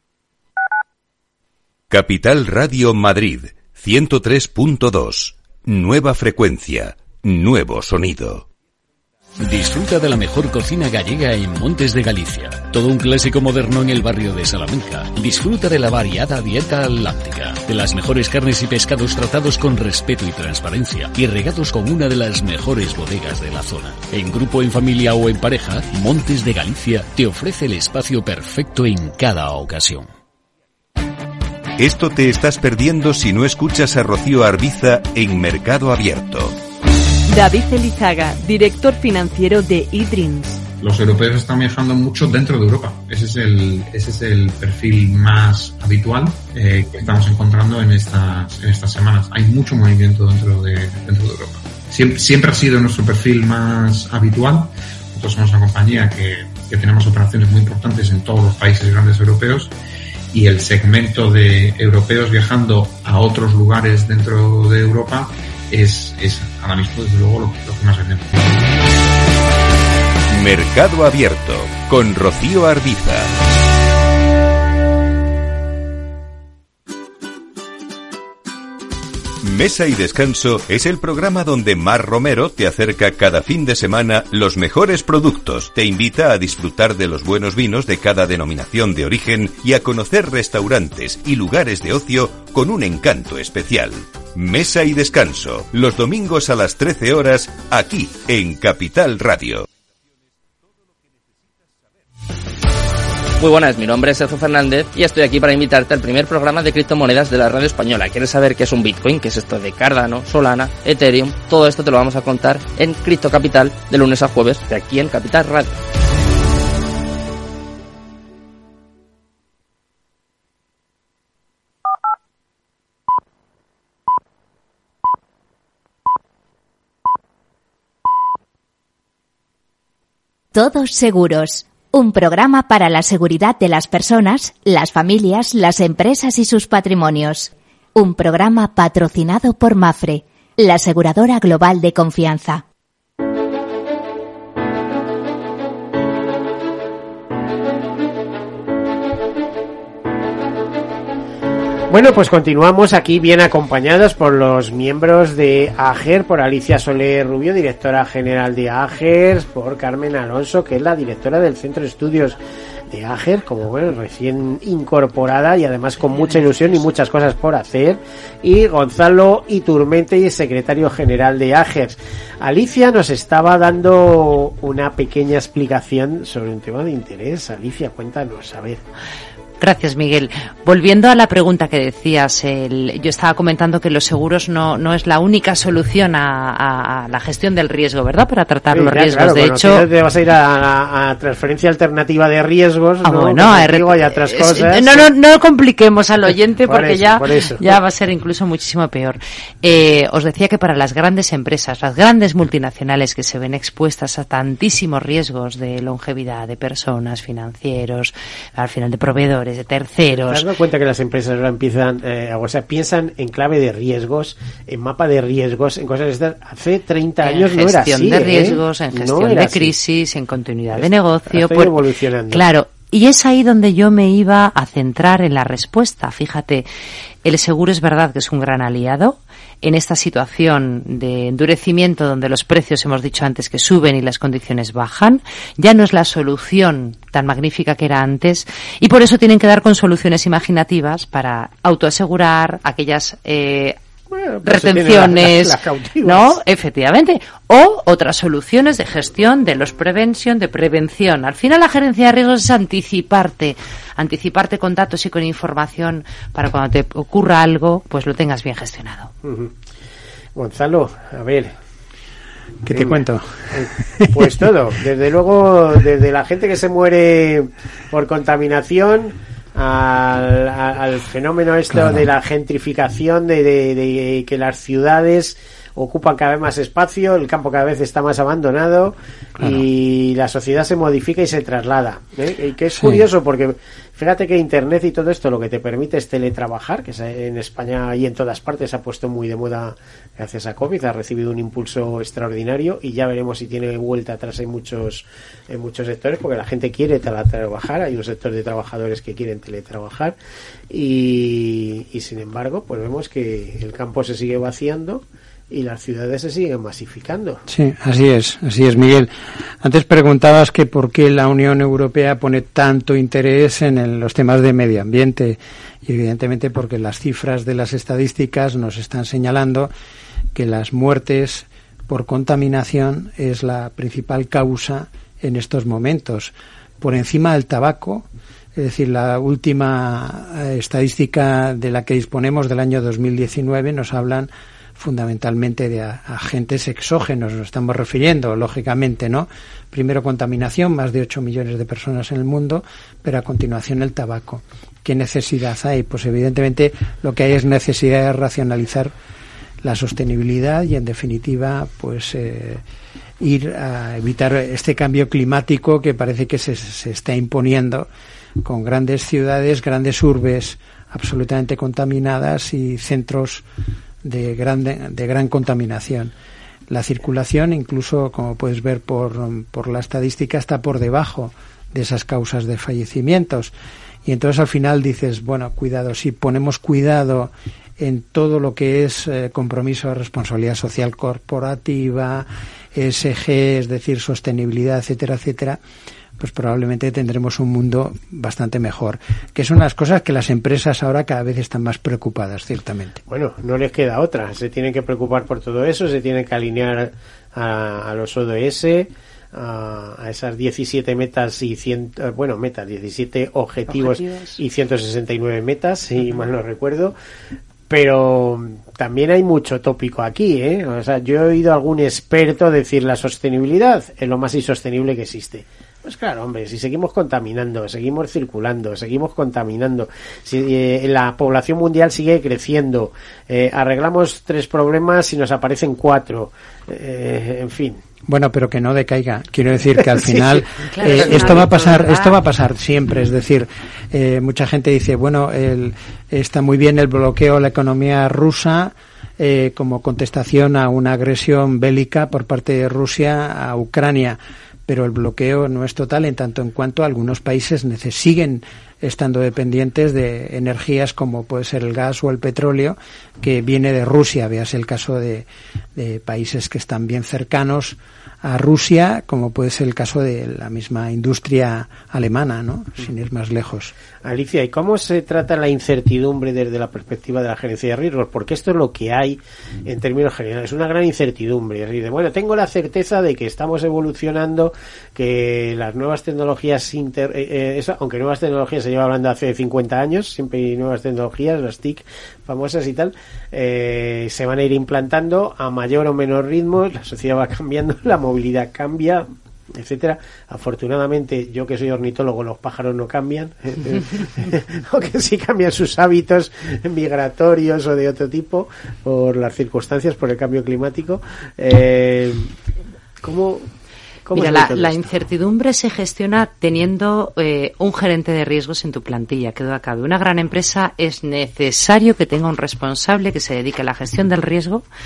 Capital Radio Madrid 103.2. Nueva frecuencia, nuevo sonido. Disfruta de la mejor cocina gallega en Montes de Galicia. Todo un clásico moderno en el barrio de Salamanca. Disfruta de la variada dieta atlántica, de las mejores carnes y pescados tratados con respeto y transparencia y regados con una de las mejores bodegas de la zona. En grupo, en familia o en pareja, Montes de Galicia te ofrece el espacio perfecto en cada ocasión. Esto te estás perdiendo si no escuchas a Rocío Arbiza en Mercado Abierto. David Elizaga, director financiero de eDreams. Los europeos están viajando mucho dentro de Europa. Ese es el, ese es el perfil más habitual eh, que estamos encontrando en estas, en estas semanas. Hay mucho movimiento dentro de, dentro de Europa. Siempre, siempre ha sido nuestro perfil más habitual. Nosotros somos una compañía que, que tenemos operaciones muy importantes en todos los países grandes europeos y el segmento de europeos viajando a otros lugares dentro de Europa es, es ahora mismo desde luego lo, que más vendemos. Mercado Abierto con Rocío Arbiza. Mesa y Descanso es el programa donde Mar Romero te acerca cada fin de semana los mejores productos, te invita a disfrutar de los buenos vinos de cada denominación de origen y a conocer restaurantes y lugares de ocio con un encanto especial. Mesa y Descanso, los domingos a las 13 horas, aquí en Capital Radio. Muy buenas, mi nombre es Sergio Fernández y estoy aquí para invitarte al primer programa de criptomonedas de la radio española. ¿Quieres saber qué es un Bitcoin? ¿Qué es esto de Cardano, Solana, Ethereum? Todo esto te lo vamos a contar en Cripto Capital de lunes a jueves de aquí en Capital Radio. Todos Seguros, un programa para la seguridad de las personas, las familias, las empresas y sus patrimonios. Un programa patrocinado por Mafre, la aseguradora global de confianza. Bueno, pues continuamos aquí bien acompañados por los miembros de AGER, por Alicia Soler Rubio, directora general de AGER, por Carmen Alonso, que es la directora del Centro de Estudios de AGER, como bueno, recién incorporada y además con mucha ilusión y muchas cosas por hacer, y Gonzalo Iturmente, y secretario general de AGER. Alicia nos estaba dando una pequeña explicación sobre un tema de interés. Alicia, cuéntanos, a ver. Gracias, Miguel. Volviendo a la pregunta que decías, el, yo estaba comentando que los seguros no, no es la única solución a, a la gestión del riesgo, ¿verdad? Para tratar los riesgos. de hecho, te vas a ir a, a, transferencia alternativa de riesgos, ah, ¿no? Bueno, hay otras cosas. No, no, no compliquemos al oyente porque ya, ya va a ser incluso muchísimo peor. Eh, os decía que para las grandes empresas, las grandes multinacionales que se ven expuestas a tantísimos riesgos de longevidad de personas, financieros, al final de proveedores, de terceros. ¿Te dado cuenta que las empresas ahora empiezan, eh, o sea, piensan en clave de riesgos, en mapa de riesgos, en cosas estas? Hace 30 años no era así. En gestión de ¿eh? riesgos, en gestión de crisis, en continuidad de negocio. Pues, evolucionando. Claro, y es ahí donde yo me iba a centrar en la respuesta. Fíjate, el seguro es verdad que es un gran aliado, en esta situación de endurecimiento donde los precios hemos dicho antes que suben y las condiciones bajan, ya no es la solución tan magnífica que era antes y por eso tienen que dar con soluciones imaginativas para autoasegurar aquellas eh, retenciones, ¿no? Efectivamente. O otras soluciones de gestión, de los prevención, de prevención. Al final la gerencia de riesgos es anticiparte, anticiparte con datos y con información para cuando te ocurra algo, pues lo tengas bien gestionado. Gonzalo, a ver, ¿Qué te cuento? Pues todo. Desde luego, desde la gente que se muere por contaminación al, fenómeno esto de la gentrificación, de, que las ciudades ocupan cada vez más espacio, el campo cada vez está más abandonado y la sociedad se modifica y se traslada. ¿eh? Y que es curioso porque fíjate que Internet y todo esto lo que te permite es teletrabajar, que en España y en todas partes se ha puesto muy de moda gracias a COVID, ha recibido un impulso extraordinario y ya veremos si tiene vuelta atrás en muchos, en muchos sectores porque la gente quiere teletrabajar, hay un sector de trabajadores que quieren teletrabajar y, y sin embargo pues vemos que el campo se sigue vaciando y las ciudades se siguen masificando. Sí, así es, así es, Miguel. Antes preguntabas que por qué la Unión Europea pone tanto interés en los temas de medio ambiente y evidentemente porque las cifras de las estadísticas nos están señalando que las muertes por contaminación es la principal causa en estos momentos. Por encima del tabaco, es decir, la última eh, estadística de la que disponemos del año 2019 nos hablan fundamentalmente de agentes exógenos, nos estamos refiriendo, lógicamente, ¿no? Primero contaminación, más de 8 millones de personas en el mundo, pero a continuación el tabaco. ¿Qué necesidad hay? Pues evidentemente lo que hay es necesidad de racionalizar la sostenibilidad y en definitiva pues eh, ir a evitar este cambio climático que parece que se, se está imponiendo con grandes ciudades, grandes urbes absolutamente contaminadas y centros de, grande, de gran contaminación. La circulación, incluso como puedes ver por, por la estadística, está por debajo de esas causas de fallecimientos. Y entonces al final dices, bueno, cuidado, si ponemos cuidado en todo lo que es eh, compromiso de responsabilidad social corporativa, ESG, es decir, sostenibilidad, etcétera, etcétera, pues probablemente tendremos un mundo bastante mejor. Que son las cosas que las empresas ahora cada vez están más preocupadas, ciertamente. Bueno, no les queda otra. Se tienen que preocupar por todo eso, se tienen que alinear a, los ODS, a, esas 17 metas y 100, eh, bueno, metas, 17 objetivos, y 169 metas, si mal no recuerdo. Pero también hay mucho tópico aquí, ¿eh? O sea, yo he oído a algún experto decir la sostenibilidad es lo más insostenible que existe. Pues claro, hombre, si seguimos contaminando, seguimos circulando, seguimos contaminando, si eh, la población mundial sigue creciendo, eh, arreglamos tres problemas y nos aparecen cuatro, eh, en fin, Bueno, pero que no decaiga. Quiero decir que al final eh, esto va a pasar, esto va a pasar siempre. Es decir, eh, mucha gente dice, bueno, el, está muy bien el bloqueo a la economía rusa eh, como contestación a una agresión bélica por parte de Rusia a Ucrania, pero el bloqueo no es total en tanto en cuanto algunos países siguen estando dependientes de energías como puede ser el gas o el petróleo que viene de Rusia. Veas el caso de, países que están bien cercanos a Rusia, como puede ser el caso de la misma industria alemana, ¿no? Sin ir más lejos. Alicia, ¿y cómo se trata la incertidumbre desde la perspectiva de la gerencia de riesgos? Porque esto es lo que hay en términos generales, una gran incertidumbre. Es decir, bueno, tengo la certeza de que estamos evolucionando, que las nuevas tecnologías, inter, eh, eh, aunque nuevas tecnologías se lleva hablando hace 50 años, siempre hay nuevas tecnologías, las TIC famosas y tal, eh, se van a ir implantando a mayor o menor ritmo, la sociedad va cambiando, la movilidad cambia, etcétera. Afortunadamente, yo que soy ornitólogo, los pájaros no cambian, aunque sí cambian sus hábitos migratorios o de otro tipo por las circunstancias, por el cambio climático. Eh, ¿Cómo, Mira, la, incertidumbre se gestiona teniendo eh, un gerente de riesgos en tu plantilla, que duda cabe. Una gran empresa es necesario que tenga un responsable que se dedique a la gestión del riesgo